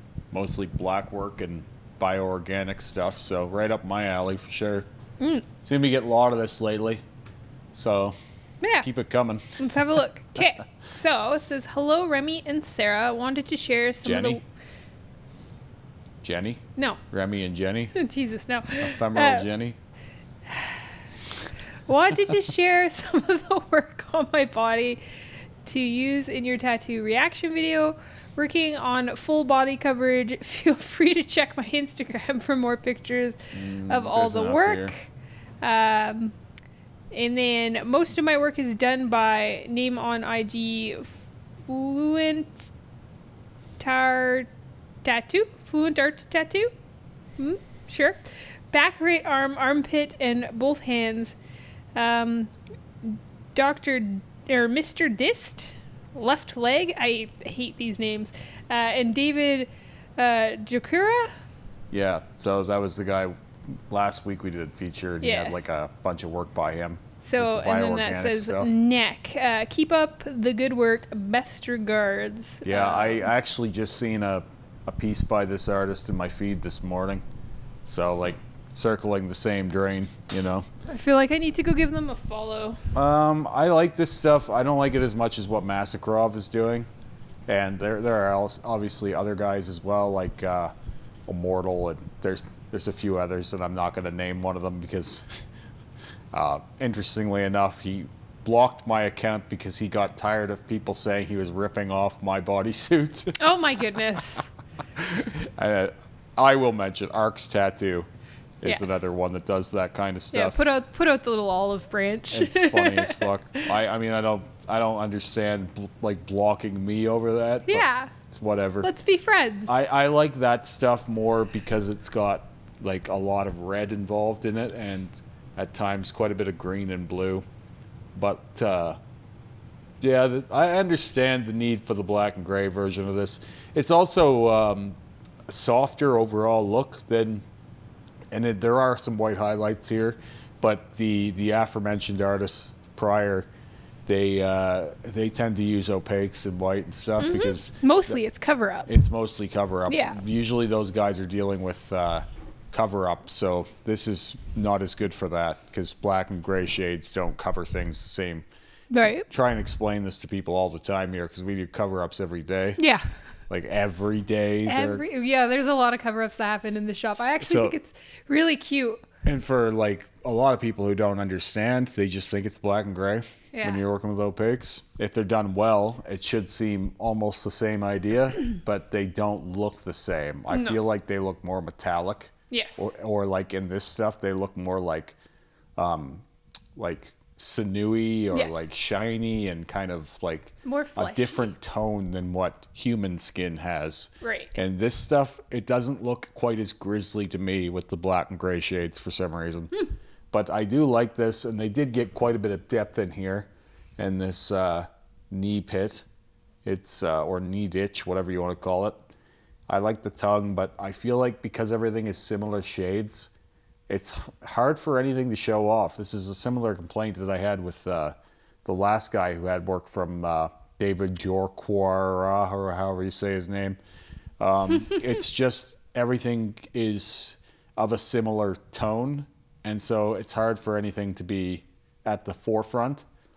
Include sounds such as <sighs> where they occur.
mostly black work and bioorganic stuff, so right up my alley for sure. Mm. Seem to get a lot of this lately, so Yeah. keep it coming. Let's have a look. <laughs> Okay. so it says, Hello, Remy and Sarah. Wanted to share some of the. Jenny, No. Remy, and Jenny, <laughs> Jesus, no. ephemeral Uh, Jenny. <sighs> <sighs> Wanted to share <laughs> some of the work on my body to use in your tattoo reaction video. Working on full body coverage. <laughs> Feel free to check my Instagram for more pictures of all Mm, the work. Um, and then most of my work is done by name on IG Fluent Tar Tattoo. Fluent Arts Tattoo. Hmm, sure. Back, right arm, armpit, and both hands. Um, Doctor or Mr. Dist, left leg. I hate these names. Uh, and David uh, Jokura. Yeah, so that was the guy last week we did a feature, and he Yeah. had like a bunch of work by him. So and then that says stuff. neck. Uh, keep up the good work. Best regards. Yeah, Uh, I actually just seen a, a piece by this artist in my feed this morning. So like circling the same drain, you know. I feel like I need to go give them a follow. Um, I like this stuff. I don't like it as much as what Masakrov is doing, and there there are obviously other guys as well, like uh, Immortal, and there's there's a few others, and I'm not going to name one of them because, <laughs> uh, interestingly enough, he blocked my account because he got tired of people saying he was ripping off my bodysuit. Oh my goodness. <laughs> uh, I will mention Ark's tattoo is Yes. another one that does that kind of stuff. yeah, put out put out the little olive branch. It's funny as <laughs> fuck. I, I mean, I don't, I don't understand bl- like blocking me over that. Yeah. it's whatever. Let's be friends. I, I like that stuff more because it's got like a lot of red involved in it, and at times quite a bit of green and blue. But uh, yeah, the, I understand the need for the black and gray version of this. It's also um, softer overall look than and it, there are some white highlights here, but the the aforementioned artists prior, they uh, they tend to use opaques and white and stuff because Mostly it's cover up. it's mostly cover up. Yeah. Usually those guys are dealing with uh, cover up, so this is not as good for that because black and gray shades don't cover things the same. Right. Try and explain this to people all the time here because we do cover ups every day. Yeah. Like every day. Every, yeah, there's a lot of cover ups that happen in the shop. I actually So- think it's really cute. And for like a lot of people who don't understand, they just think it's black and gray Yeah. when you're working with opaques. If they're done well, it should seem almost the same idea, <clears throat> but they don't look the same. I No. feel like they look more metallic. Yes. Or, or like in this stuff, they look more like, um, like sinewy or Yes. like shiny and kind of like More a different tone than what human skin has. Right. And this stuff, it doesn't look quite as grisly to me with the black and gray shades for some reason. Hmm. But I do like this, and they did get quite a bit of depth in here and this uh, knee pit. It's uh, or knee ditch, whatever you want to call it. I like the tongue, but I feel like because everything is similar shades, it's hard for anything to show off. This is a similar complaint that I had with uh, the last guy who had work from uh, David Jorquera, or however you say his name. Um, <laughs> it's just everything is of a similar tone, and so it's hard for anything to be at the forefront.